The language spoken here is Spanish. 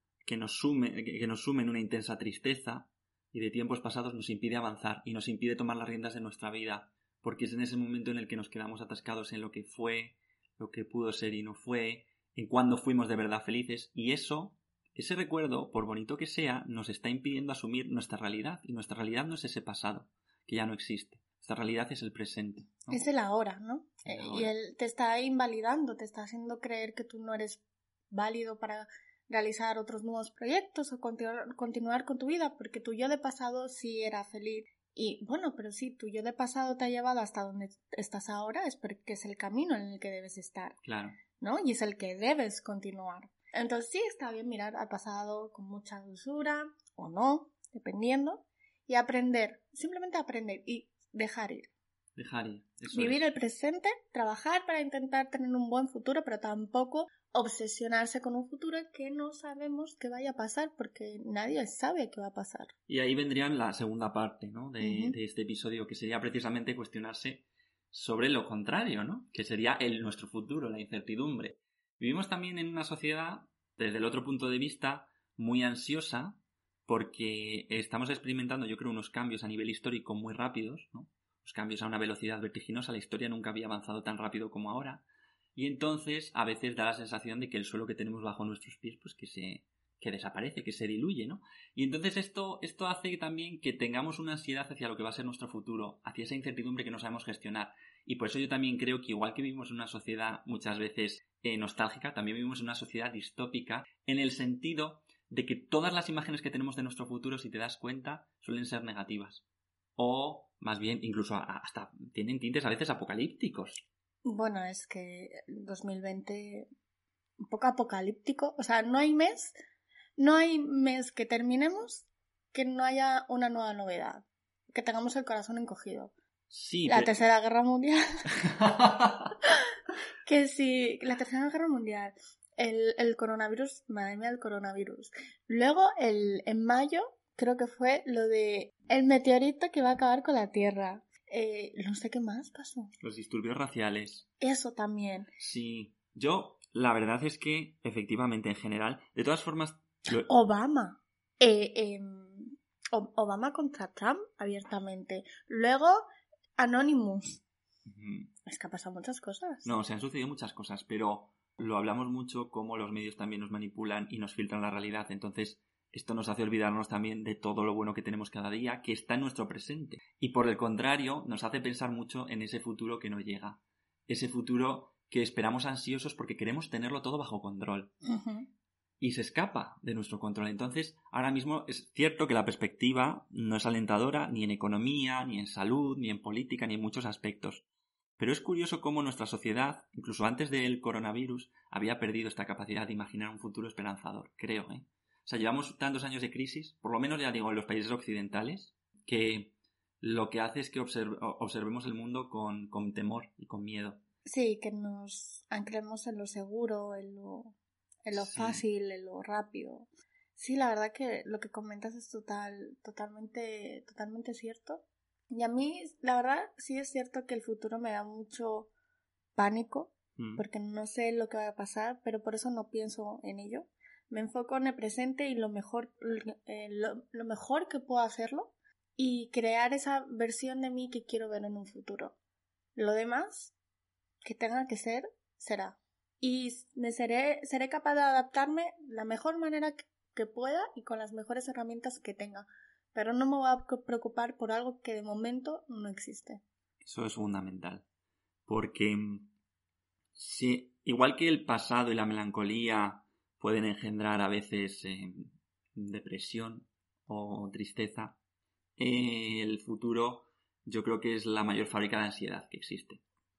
que nos sume, que nos sume en una intensa tristeza y de tiempos pasados nos impide avanzar y nos impide tomar las riendas de nuestra vida, porque es en ese momento en el que nos quedamos atascados en lo que fue, lo que pudo ser y no fue, en cuando fuimos de verdad felices y eso, ese recuerdo, por bonito que sea, nos está impidiendo asumir nuestra realidad y nuestra realidad no es ese pasado, que ya no existe. Nuestra realidad es el presente. Es el ahora, ¿no? Eh, y él te está invalidando, te está haciendo creer que tú no eres válido para realizar otros nuevos proyectos o continuar, continuar con tu vida, porque tu yo de pasado sí era feliz. Y bueno, pero si tu yo de pasado te ha llevado hasta donde estás ahora, es porque es el camino en el que debes estar. Claro. ¿no? Y es el que debes continuar. Entonces sí está bien mirar al pasado con mucha dulzura o no, dependiendo, y aprender, simplemente aprender y dejar ir. Dejar ir. Vivir el presente, trabajar para intentar tener un buen futuro, pero tampoco obsesionarse con un futuro que no sabemos qué vaya a pasar porque nadie sabe qué va a pasar. Y ahí vendría la segunda parte ¿no? de, de este episodio, que sería precisamente cuestionarse sobre lo contrario, ¿no? Que sería el nuestro futuro, la incertidumbre. Vivimos también en una sociedad, desde el otro punto de vista, muy ansiosa, porque estamos experimentando, yo creo, unos cambios a nivel histórico muy rápidos, ¿no? Los cambios a una velocidad vertiginosa, la historia nunca había avanzado tan rápido como ahora, y entonces a veces da la sensación de que el suelo que tenemos bajo nuestros pies, pues que se, que desaparece, que se diluye, ¿no? Y entonces esto, esto hace también que tengamos una ansiedad hacia lo que va a ser nuestro futuro, hacia esa incertidumbre que no sabemos gestionar. Y por eso yo también creo que igual que vivimos en una sociedad muchas veces eh, nostálgica, también vivimos en una sociedad distópica, en el sentido de que todas las imágenes que tenemos de nuestro futuro, si te das cuenta, suelen ser negativas. O, más bien, incluso hasta tienen tintes a veces apocalípticos. Bueno, es que 2020 un poco apocalíptico. O sea, no hay mes no hay mes que terminemos que no haya una nueva novedad, que tengamos el corazón encogido. Sí. La Tercera Guerra Mundial. que sí, la Tercera Guerra Mundial. El, el coronavirus, madre mía, el coronavirus. Luego, el, en mayo, creo que fue lo de el meteorito que va a acabar con la Tierra. Eh, no sé qué más pasó. Los disturbios raciales. Eso también. Sí. Yo, la verdad es que, efectivamente, en general, de todas formas, Obama. Eh, em, Obama contra Trump abiertamente. Luego, Anonymous. Es que ha pasado muchas cosas. No, se han sucedido muchas cosas, pero lo hablamos mucho como los medios también nos manipulan y nos filtran la realidad. Entonces, esto nos hace olvidarnos también de todo lo bueno que tenemos cada día, que está en nuestro presente. Y por el contrario, nos hace pensar mucho en ese futuro que no llega. Ese futuro que esperamos ansiosos porque queremos tenerlo todo bajo control y se escapa de nuestro control. Entonces, ahora mismo es cierto que la perspectiva no es alentadora ni en economía, ni en salud, ni en política, ni en muchos aspectos. Pero es curioso cómo nuestra sociedad, incluso antes del coronavirus, había perdido esta capacidad de imaginar un futuro esperanzador, creo, ¿eh? O sea, llevamos tantos años de crisis, por lo menos ya digo en los países occidentales, que lo que hace es que observemos el mundo con, con temor y con miedo. Sí, que nos anclemos en lo seguro, en lo en lo fácil, en lo rápido. Sí, la verdad que lo que comentas es total, totalmente, totalmente cierto. Y a mí, la verdad, sí es cierto que el futuro me da mucho pánico. Mm. porque no sé lo que va a pasar, pero por eso no pienso en ello. Me enfoco en el presente y lo mejor, eh, lo, mejor que puedo hacerlo y crear esa versión de mí que quiero ver en un futuro. Lo demás que tenga que ser, será. Y me seré, seré capaz de adaptarme la mejor manera que- que pueda y con las mejores herramientas que tenga. Pero no me voy a preocupar por algo que de momento no existe. Eso es fundamental. Porque mm, si, igual que el pasado y la melancolía pueden engendrar a veces eh, depresión o tristeza, el futuro yo creo que es la mayor fábrica de ansiedad que existe.